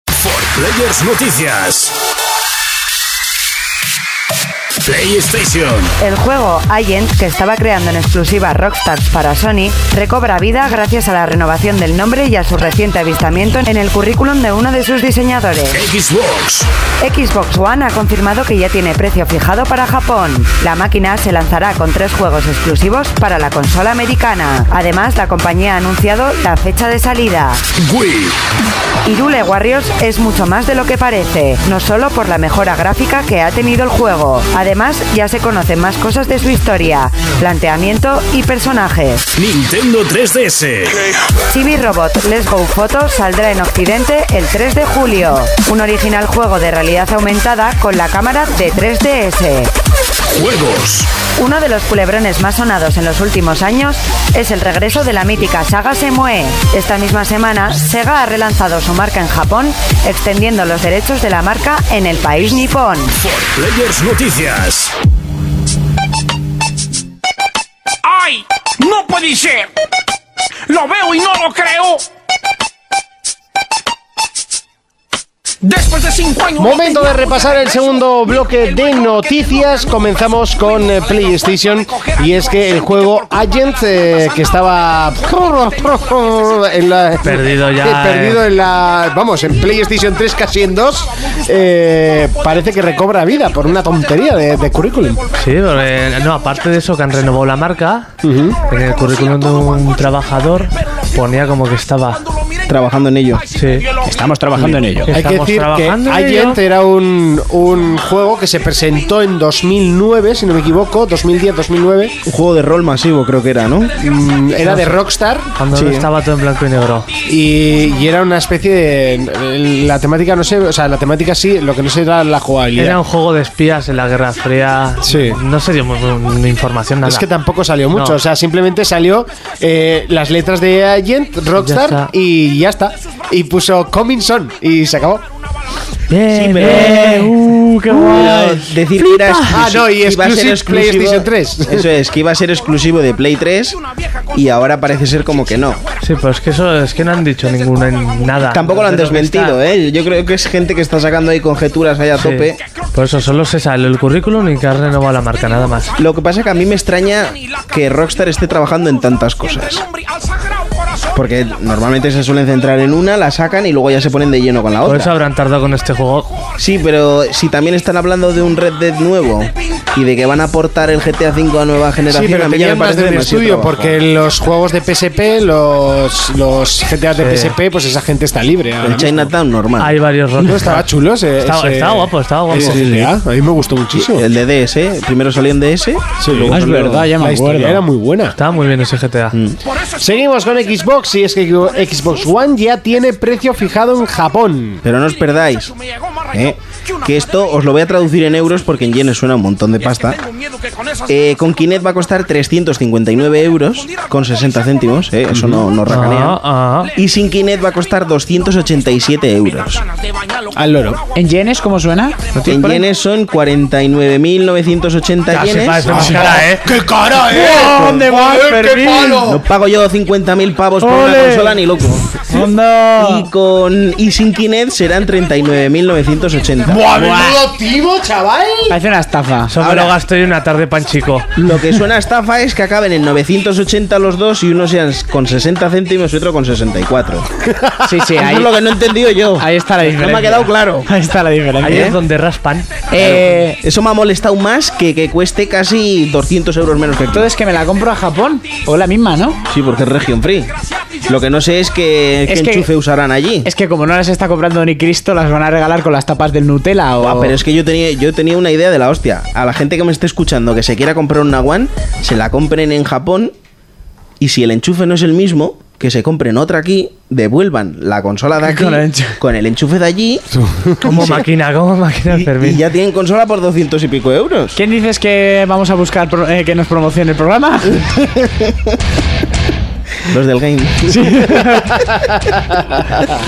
Players Noticias. PlayStation. El juego Agent, que estaba creando en exclusiva Rockstar para Sony, recobra vida gracias a la renovación del nombre y a su reciente avistamiento en el currículum de uno de sus diseñadores. Xbox. Xbox One ha confirmado que ya tiene precio fijado para Japón. La máquina se lanzará con tres juegos exclusivos para la consola americana. Además, la compañía ha anunciado la fecha de salida. Wii. Irule Warriors es mucho más de lo que parece, no solo por la mejora gráfica que ha tenido el juego. Además, ya se conocen más cosas de su historia, planteamiento y personajes. Nintendo 3DS. Chibi Robot Let's Go Photo saldrá en Occidente el 3 de julio. Un original juego de realidad aumentada con la cámara de 3DS. Juegos. Uno de los culebrones más sonados en los últimos años es el regreso de la mítica saga Semoe. Esta misma semana, Sega ha relanzado su marca en Japón, extendiendo los derechos de la marca en el país nipón. Players Noticias. ¡Ay! ¡No puede ser! ¡Lo veo y no lo creo! Después de cinco años. Momento de repasar el segundo bloque de noticias. Comenzamos con eh, PlayStation y es que el juego Agent eh, que estaba en la- Perdido ya, eh. perdido en la vamos en PlayStation 3 casi en 2 eh, parece que recobra vida por una tontería de, de currículum. Sí, porque, no, aparte de eso, que han renovado la marca, en el currículum de un trabajador ponía como que estaba. Trabajando en ello. Sí. Estamos trabajando en ello. Hay que Estamos decir que trabajando en ello. Agent era un, un juego que se presentó en 2009, si no me equivoco, 2010-2009. Un juego de rol masivo creo que era, ¿no? Mm, era de Rockstar Cuando Sí. no estaba todo en blanco y negro. y, y era una especie de la temática no sé o sea la temática sí lo que no sé era la jugabilidad Era un juego de espías en la Guerra Fría. Sí. No se dio mu- mu- información nada. es que tampoco salió mucho No. o sea simplemente salió eh, las letras de Agent Rockstar Ya está. y ya está y puso Coming Soon y se acabó Bien, pero- bien. Uh, qué Pero guay. decir que era exclusivo- Ah, no, y que iba a ser exclusive exclusivo- PlayStation 3. Eso es, que iba a ser exclusivo de Play 3 y ahora parece ser como que no. Sí, pero es que eso es que no han dicho ninguna nada. Tampoco lo han No sé está. desmentido, ¿eh? Yo creo que es gente que está sacando ahí conjeturas ahí a Sí. tope. Por eso solo se sale el currículum y que ha renovado la marca, nada más. Lo que pasa que a mí me extraña que Rockstar esté trabajando en tantas cosas. Porque normalmente se suelen centrar en una, la sacan y luego ya se ponen de lleno con la Por eso otra. habrán tardado con este juego. Sí, pero si también están hablando de un Red Dead nuevo y de que van a aportar el GTA V a nueva generación, Sí, pero a mí ya me tenían más parece de un demasiado estudio trabajo. porque los juegos de PSP, los, los GTA de Sí. PSP, pues esa gente está libre. ahora El mismo. Chinatown normal. Hay varios No, roles. estaba chulo ese. Estaba- ese- estaba guapo, estaba guapo. ese Sí, sí. GTA, A mí me gustó muchísimo. El de DS, ¿eh? primero salió en DS. y luego Ah, es salió- verdad, ya La me historia era acuerdo. muy buena. Estaba muy bien ese GTA. Mm. Seguimos con Xbox y es que Xbox One ya tiene precio fijado en Japón. Pero no os perdáis ¿eh? que esto os lo voy a traducir en euros porque en yenes suena un montón de pasta. Eh, con Kinect va a costar 359 euros con 60 céntimos, ¿eh? eso no, no racanean. Ah, ah. Y sin Kinect va a costar 287 euros. Al loro. ¿En yenes cómo suena? En yenes son 49.980 Casi yenes. parece más cara, ¿eh? ¡Qué cara, eh! ¿Dónde vas, Fermín? No pago yo 50.000 pavos por una ¡Ole! Ah. consola ni loco. Y, con, y sin Kinect serán 39.980. ¡Menudo timo, chaval! Parece una estafa. Eso me lo gasto yo en una tarde pan chico. Lo que suena a estafa es que acaben en 980 los dos y uno sean con 60 céntimos y otro con 64. Sí, sí, Eso ahí, es lo que no he entendido yo. ahí está la No diferencia. me ha quedado claro. Ahí está la Ahí diferencia. es donde raspan. Eh, Eso me ha molestado más que que cueste casi 200 euros menos que aquí. entonces que me la compro a Japón o la misma, ¿no? Sí, porque es region free. Lo que no sé es que qué Es que- enchufe usarán allí. Es que como no las está comprando ni Cristo, las van a regalar con las tapas del Nutella o. Ah, pero es que yo tenía, yo tenía una idea de la hostia. A la gente que me esté escuchando que se quiera comprar una One, se la compren en Japón y si el enchufe no es el mismo, que se compren otra aquí, devuelvan la consola de aquí Con el enchu- con el enchufe de allí Como máquina, como máquina, y, Fermín. y ya tienen consola por 200 y pico euros. ¿Quién dices que vamos a buscar pro- eh, que nos promocione el programa? Los del game.